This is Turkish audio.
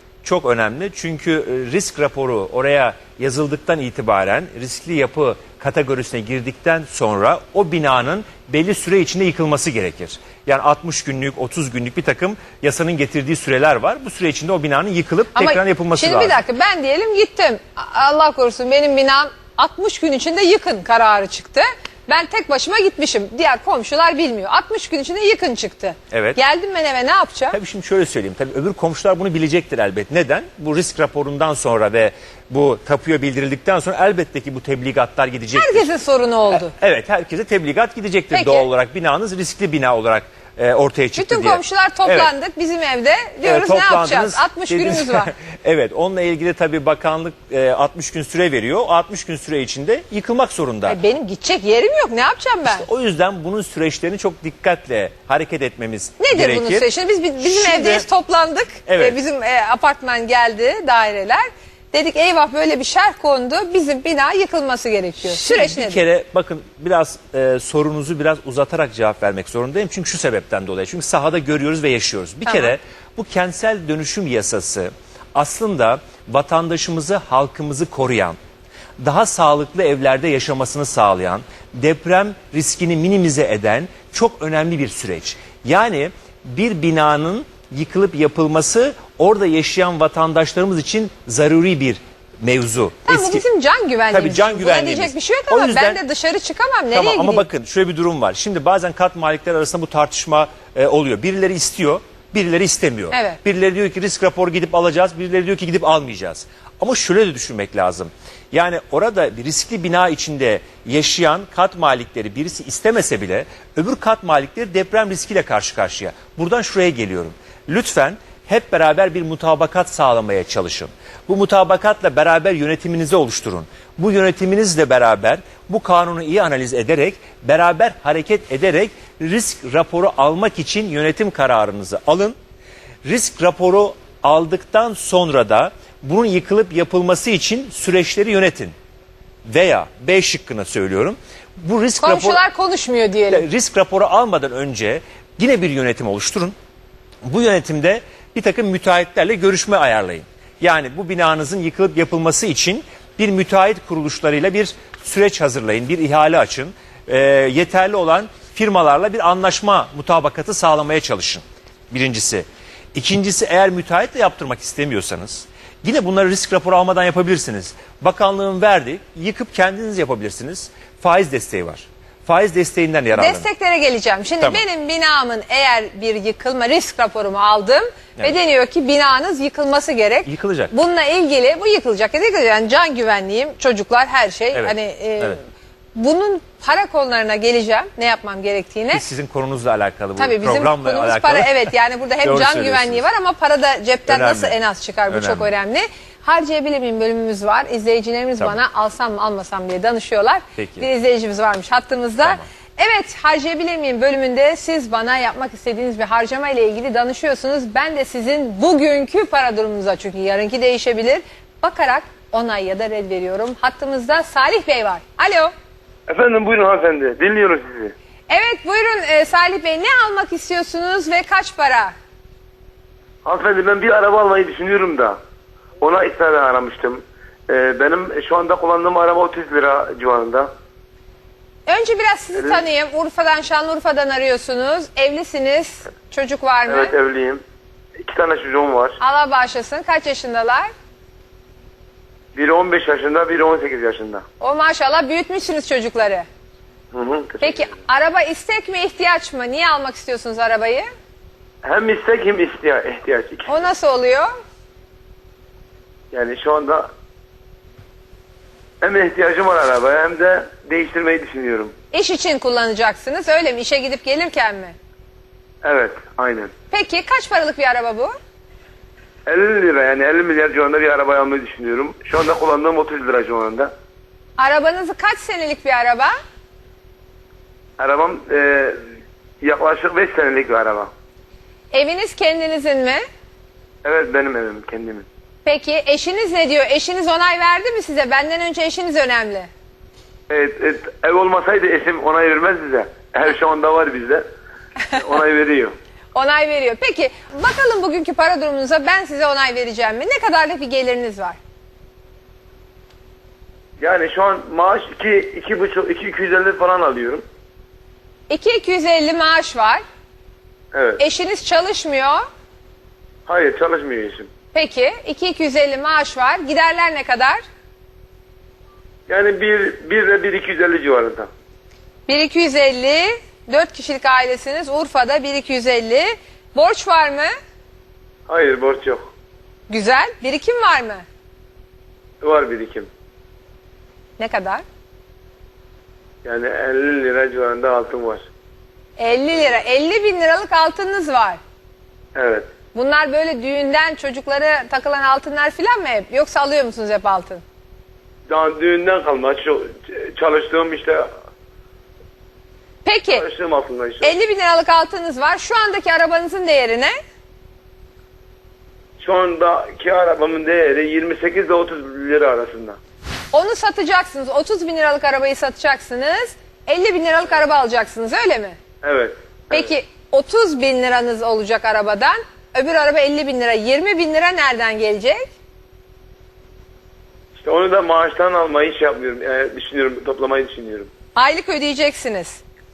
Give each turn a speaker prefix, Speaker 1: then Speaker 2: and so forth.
Speaker 1: çok önemli. Çünkü e, risk raporu oraya yazıldıktan itibaren riskli yapı kategorisine girdikten sonra o binanın belli süre içinde yıkılması gerekir. Yani 60 günlük, 30 günlük bir takım yasanın getirdiği süreler var. Bu süre içinde o binanın yıkılıp tekrar yapılması
Speaker 2: şimdi
Speaker 1: lazım.
Speaker 2: bir dakika ben diyelim gittim. Allah korusun benim binam 60 gün içinde yıkın kararı çıktı. Ben tek başıma gitmişim. Diğer komşular bilmiyor. 60 gün içinde yıkın çıktı.
Speaker 1: Evet.
Speaker 2: Geldim ben eve ne yapacağım?
Speaker 1: Tabii şimdi şöyle söyleyeyim. Tabii öbür komşular bunu bilecektir elbet. Neden? Bu risk raporundan sonra ve bu tapuya bildirildikten sonra elbette ki bu tebligatlar gidecektir.
Speaker 2: Herkesin sorunu oldu.
Speaker 1: Evet herkese tebligat gidecektir
Speaker 2: Peki.
Speaker 1: doğal olarak. Binanız riskli bina olarak e, ortaya çıktı
Speaker 2: Bütün
Speaker 1: diye.
Speaker 2: komşular
Speaker 1: Evet.
Speaker 2: toplandık bizim evde. Diyoruz
Speaker 1: Evet,
Speaker 2: ne
Speaker 1: toplandınız.
Speaker 2: yapacağız? 60
Speaker 1: Dediniz-
Speaker 2: günümüz var.
Speaker 1: evet onunla ilgili tabii bakanlık e, 60 gün süre veriyor. O 60 gün süre içinde yıkılmak zorunda.
Speaker 2: Ay, benim gidecek yerim yok. Ne yapacağım ben?
Speaker 1: O yüzden bunun süreçlerini çok dikkatle hareket etmemiz
Speaker 2: Nedir
Speaker 1: gerekir.
Speaker 2: bunun biz biz- bizim
Speaker 1: Şimdi-
Speaker 2: evdeyiz toplandık.
Speaker 1: Evet.
Speaker 2: Ee, bizim e, apartman geldi daireler. Dedik eyvah böyle bir şerh kondu. Bizim bina yıkılması gerekiyor. Süreç
Speaker 1: bir
Speaker 2: nedir?
Speaker 1: kere bakın biraz e, sorunuzu biraz uzatarak cevap vermek zorundayım. Çünkü şu sebepten dolayı. Çünkü sahada görüyoruz ve yaşıyoruz. Bir
Speaker 2: Tamam.
Speaker 1: kere bu kentsel dönüşüm yasası aslında vatandaşımızı, halkımızı koruyan, daha sağlıklı evlerde yaşamasını sağlayan, deprem riskini minimize eden çok önemli bir süreç. Yani bir binanın yıkılıp yapılması orada yaşayan vatandaşlarımız için zaruri bir mevzu.
Speaker 2: Ha, bu bizim can güvenliğimiz.
Speaker 1: Tabii can
Speaker 2: Buna
Speaker 1: güvenliğimiz.
Speaker 2: diyecek bir şey yok
Speaker 1: O
Speaker 2: ama
Speaker 1: yüzden-
Speaker 2: ben de dışarı çıkamam. Nereye
Speaker 1: Tamam ama
Speaker 2: gideyim?
Speaker 1: bakın şöyle bir durum var. Şimdi bazen kat malikler arasında bu tartışma e, oluyor. Birileri istiyor, birileri istemiyor.
Speaker 2: Evet.
Speaker 1: Birileri diyor ki risk raporu gidip alacağız, birileri diyor ki gidip almayacağız. Ama şöyle de düşünmek lazım. Yani orada bir riskli bina içinde yaşayan kat malikleri birisi istemese bile öbür kat malikleri deprem riskiyle karşı karşıya. Buradan şuraya geliyorum. Lütfen hep beraber bir mutabakat sağlamaya çalışın. Bu mutabakatla beraber yönetiminizi oluşturun. Bu yönetiminizle beraber bu kanunu iyi analiz ederek, beraber hareket ederek risk raporu almak için yönetim kararınızı alın. Risk raporu aldıktan sonra da bunun yıkılıp yapılması için süreçleri yönetin. Veya B şıkkını söylüyorum. Bu risk raporu
Speaker 2: Komşular konuşmuyor diyelim.
Speaker 1: risk raporu almadan önce yine bir yönetim oluşturun. Bu yönetimde bir takım müteahhitlerle görüşme ayarlayın. Yani bu binanızın yıkılıp yapılması için bir müteahhit kuruluşlarıyla bir süreç hazırlayın, bir ihale açın. Ee, yeterli olan firmalarla bir anlaşma mutabakatı sağlamaya çalışın. Birincisi. İkincisi eğer müteahhitle yaptırmak istemiyorsanız Yine bunları risk raporu almadan yapabilirsiniz. Bakanlığın verdi, yıkıp kendiniz yapabilirsiniz. Faiz desteği var. Faiz desteğinden yararlanın.
Speaker 2: Desteklere geleceğim. Şimdi
Speaker 1: Tamam.
Speaker 2: benim binamın eğer bir yıkılma risk raporumu aldım ve
Speaker 1: Evet.
Speaker 2: deniyor ki binanız yıkılması gerek.
Speaker 1: Yıkılacak.
Speaker 2: Bununla ilgili bu yıkılacak. Yıkılacak. Yani can güvenliğim, çocuklar her şey.
Speaker 1: Evet,
Speaker 2: Hani e,
Speaker 1: evet.
Speaker 2: bunun para konularına geleceğim. Ne yapmam gerektiğine.
Speaker 1: Ki sizin konunuzla alakalı bu
Speaker 2: Tabii bizim
Speaker 1: programla
Speaker 2: konumuz
Speaker 1: alakalı.
Speaker 2: para evet yani burada hem
Speaker 1: Doğru
Speaker 2: can
Speaker 1: söylüyorsunuz.
Speaker 2: güvenliği var ama para da cepten
Speaker 1: Önemli.
Speaker 2: nasıl en az çıkar bu çok
Speaker 1: Önemli.
Speaker 2: önemli. Harcayabilir miyim bölümümüz var. İzleyicilerimiz
Speaker 1: Tamam.
Speaker 2: bana alsam mı almasam diye danışıyorlar.
Speaker 1: Peki.
Speaker 2: Bir izleyicimiz varmış hattımızda.
Speaker 1: Tamam.
Speaker 2: Evet harcayabilir miyim bölümünde siz bana yapmak istediğiniz bir harcama ile ilgili danışıyorsunuz. Ben de sizin bugünkü para durumunuza çünkü yarınki değişebilir. Bakarak onay ya da red veriyorum. Hattımızda Salih Bey var. Alo.
Speaker 3: Efendim buyurun hanımefendi. Dinliyoruz sizi.
Speaker 2: Evet buyurun e, Salih Bey ne almak istiyorsunuz ve kaç para?
Speaker 3: Hanımefendi ben bir araba almayı düşünüyorum da. Ona istinaden aramıştım. Ee, benim şu anda kullandığım araba 30 lira civarında.
Speaker 2: Önce biraz sizi tanıyayım. Urfa'dan, Şanlıurfa'dan arıyorsunuz. Evlisiniz. Çocuk var mı?
Speaker 3: Evet evliyim. İki tane çocuğum var.
Speaker 2: Allah bağışlasın. Kaç yaşındalar?
Speaker 3: Biri 15 yaşında, biri 18 yaşında.
Speaker 2: O maşallah büyütmüşsünüz çocukları.
Speaker 3: Hı hı, teşekkür
Speaker 2: Peki
Speaker 3: ederim.
Speaker 2: araba istek mi ihtiyaç mı? Niye almak istiyorsunuz arabayı?
Speaker 3: Hem istek hem ihtiyaç. ihtiyaç. İkisi.
Speaker 2: O nasıl oluyor?
Speaker 3: Yani şu anda hem ihtiyacım var arabaya hem de değiştirmeyi düşünüyorum.
Speaker 2: İş için kullanacaksınız öyle mi? İşe gidip gelirken mi?
Speaker 3: Evet, aynen.
Speaker 2: Peki kaç paralık bir araba bu?
Speaker 3: 50 lira yani 50 milyar civarında bir araba almayı düşünüyorum. Şu anda kullandığım 30 lira civarında.
Speaker 2: Arabanızı kaç senelik bir araba?
Speaker 3: Arabam e, yaklaşık 5 senelik bir araba.
Speaker 2: Eviniz kendinizin mi?
Speaker 3: Evet benim evim kendimin.
Speaker 2: Peki eşiniz ne diyor? Eşiniz onay verdi mi size? Benden önce eşiniz önemli.
Speaker 3: Evet, evet, ev olmasaydı eşim onay vermez bize. Ev şu anda var bizde. Onay veriyor.
Speaker 2: Onay veriyor. Peki bakalım bugünkü para durumunuza ben size onay vereceğim mi? Ne kadarlık bir geliriniz var?
Speaker 3: Yani şu an maaş 2 iki, buçuk, iki, 250 falan alıyorum.
Speaker 2: 2250 maaş var.
Speaker 3: Evet.
Speaker 2: Eşiniz çalışmıyor.
Speaker 3: Hayır çalışmıyor eşim.
Speaker 2: Peki 2250 maaş var. Giderler ne kadar?
Speaker 3: Yani bir, bir de bir 250 civarında.
Speaker 2: 1250. 4 kişilik ailesiniz. Urfa'da 1250. Borç var mı?
Speaker 3: Hayır borç yok.
Speaker 2: Güzel. Birikim var mı?
Speaker 3: Var birikim.
Speaker 2: Ne kadar?
Speaker 3: Yani 50 lira civarında altın var.
Speaker 2: 50 lira. 50 bin liralık altınınız var.
Speaker 3: Evet.
Speaker 2: Bunlar böyle düğünden çocuklara takılan altınlar falan mı hep? Yoksa alıyor musunuz hep altın?
Speaker 3: Daha düğünden kalma. Çalıştığım işte
Speaker 2: Peki
Speaker 3: çalıştığım altında işte.
Speaker 2: 50 bin liralık altınız var. Şu andaki arabanızın değeri ne?
Speaker 3: Şu andaki arabamın değeri 28 ile 30 lira arasında.
Speaker 2: Onu satacaksınız. 30 bin liralık arabayı satacaksınız. 50 bin liralık araba alacaksınız öyle mi?
Speaker 3: Evet.
Speaker 2: Peki 30 bin liranız olacak arabadan. Öbür araba 50 bin lira. 20 bin lira nereden gelecek?
Speaker 3: İşte onu da maaştan almayı hiç yapmıyorum. Yani düşünüyorum, toplamayı düşünüyorum.
Speaker 2: Aylık ödeyeceksiniz.